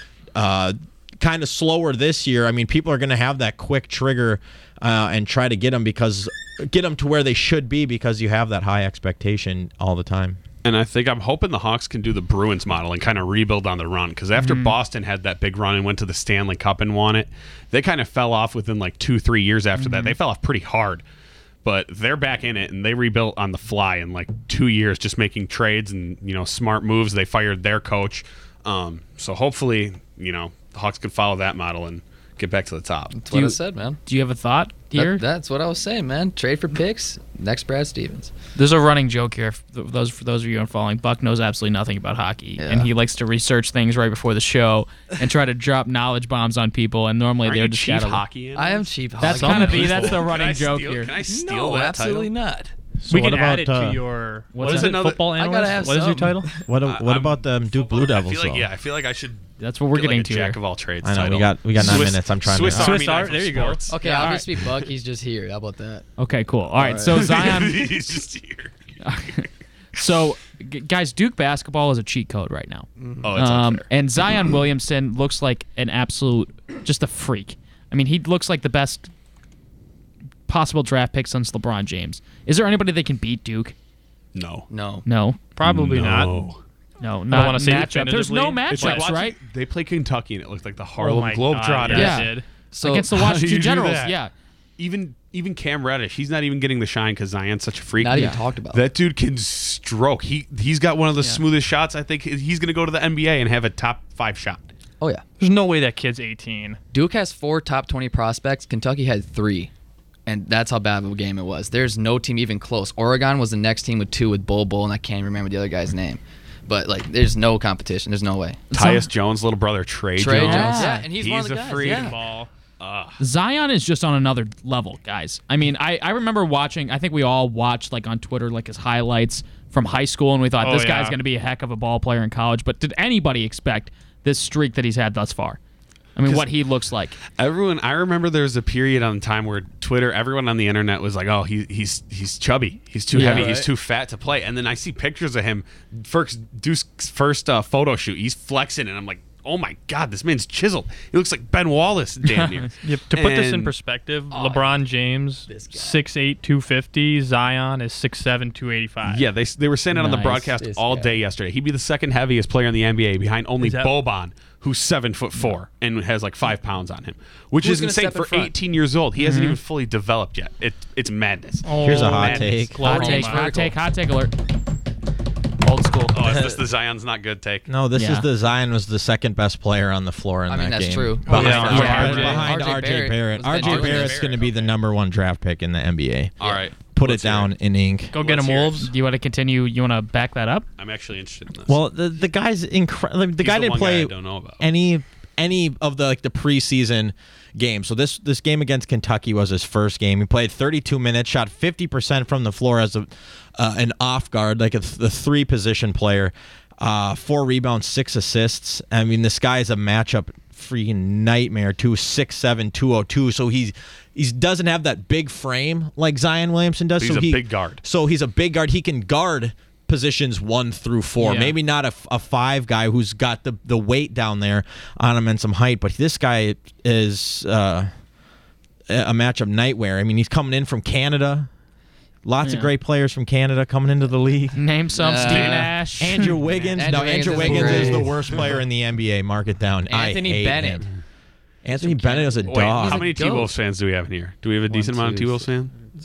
uh, kind of slower this year. I mean, people are going to have that quick trigger uh, and try to get them because get them to where they should be because you have that high expectation all the time. And I think I'm hoping the Hawks can do the Bruins model and kind of rebuild on the run because after Mm-hmm. Mhm. Boston had that big run and went to the Stanley Cup and won it, they kind of fell off within like two, three years after that. Mm-hmm. Mhm. They fell off pretty hard, but they're back in it and they rebuilt on the fly in like two years, just making trades and you know smart moves. They fired their coach, um, so hopefully you know the Hawks can follow that model and get back to the top. That's what I said, man. Do you have a thought That- here? that's what I was saying, man. Trade for picks. Next, Brad Stevens. There's a running joke here. For th- those for those of you unfollowing, Buck knows absolutely nothing about hockey, and he likes to research things right before the show and try to drop knowledge bombs on people. And normally Aren't they're you just chief out of- hockey analyst? I am chief That's hockey gonna be analyst. that's the Can I running joke steal- here. can I steal No, that absolutely title? not. we can add it uh, to your What's what is that? it? Football I gotta analyst. have What is your some. title? uh, What what about the Duke Blue I Devils? feel like though? yeah, I feel like I should. That's what we're get, like, getting a to Jack here. of all trades. I know, we title. got- we got nine minutes. I'm trying to- Swiss Swiss Army Army knife art, of there you go. sports. Okay, I'll just be Buck. He's just here. How about that? Okay, cool. All right, so Zion. He's just here. so, g- guys, Duke basketball is a cheat code right now. Um, Mhm. Oh, that's unfair. and Zion Williamson looks like an absolute, just a freak. I mean, he looks like the best possible draft pick since LeBron James. Is there anybody that can beat Duke? No. No. No. Probably not. No, I not wanna say matchup. There's no definitively. matchups, It's like watching- right? They play Kentucky, and it looked like the Oh Harlem my God, Globetrotters. yeah, it did. So- Against the Washington How do you do Generals, that? yeah. Even even Cam Reddish, he's not even getting the shine because Zion's such a freak. Not even Yeah. talked about. That dude can stroke. He he's got one of the smoothest shots. I think he's going to go to the NBA and have a top five shot. Oh yeah. There's no way that kid's 18. Duke has four top twenty prospects. Kentucky had three. and that's how bad of a game it was. There's no team even close. Oregon was the next team with two with Bull Bull, and I can't even remember the other guy's name. But like, there's no competition. There's no way. Tyus Jones' little brother Trey, Trey Jones. Jones. Yeah, and he's one of the a guys, freak. yeah. Ball. Zion is just on another level, guys. I mean, I, I remember watching, I think we all watched like on Twitter like his highlights from high school and we thought Oh, this guy's yeah. going to be a heck of a ball player in college, but did anybody expect this streak that he's had thus far? I mean, 'Cause- what he looks like. Everyone, I remember there was a period on time where Twitter, everyone on the internet was like, "Oh, he, he's he's chubby, he's too Yeah. heavy, Right. he's too fat to play." And then I see pictures of him first Duke's first uh, photo shoot, he's flexing, and I'm like, "Oh my god, this man's chiseled. He looks like Ben Wallace damn near." Yep, to put this in And- perspective, LeBron James, 6'8", 250. Zion is 6'7", 285. Yeah, they they were saying it on the Nice. broadcast This all guy. day yesterday. He'd be the second heaviest player in the NBA behind only Is that- Boban, who's seven foot four and has like five pounds on him, which is Who's gonna insane step in for front? 18 years old. He hasn't Mm-hmm. Mhm. even fully developed yet. It it's madness. Oh, Here's a hot take. Hot take, hot take, hot take alert. Old school. Oh, is this the Zion's not good take? No, this Yeah. is the Zion was the second best player on the floor in I mean, that that's game. true. Behind, Yeah. Yeah. behind- behind RJ RJ, Barrett Barrett. was better RJ than Barrett's going to be the number one draft pick in the NBA. All right. Put it down in ink. Go get him, Wolves. Do you want to continue? You want to back that up? I'm actually interested in this. Well, the the guy's incredible. The guy the didn't one guy I play don't know about. any any of the like the preseason games. So this this game against Kentucky was his first game. He played 32 minutes, shot 50 percent from the floor as a uh, an off guard, like a th- the three position player. Uh, four rebounds, six assists. I mean, this guy is a matchup freaking nightmare. Two six seven two zero two. So he's he doesn't have that big frame like Zion Williamson does. But he's so a he, big guard. So he's a big guard. He can guard positions one through four. Yeah. Maybe not a, f- a five guy who's got the, the weight down there on him and some height, but this guy is uh, a a matchup nightmare. I mean, he's coming in from Canada. Lots Yeah. of great players from Canada coming into the league. Name some. Uh, Steve Nash. Andrew Wiggins. Andrew no, Wiggins Andrew is Wiggins is the great. worst player in the NBA. Mark it down. I Anthony hate Bennett. him. Anthony Bennett is a Wait, dog. how many T Wolves fans do we have in here? Do we have a decent amount of two, T Wolves fans?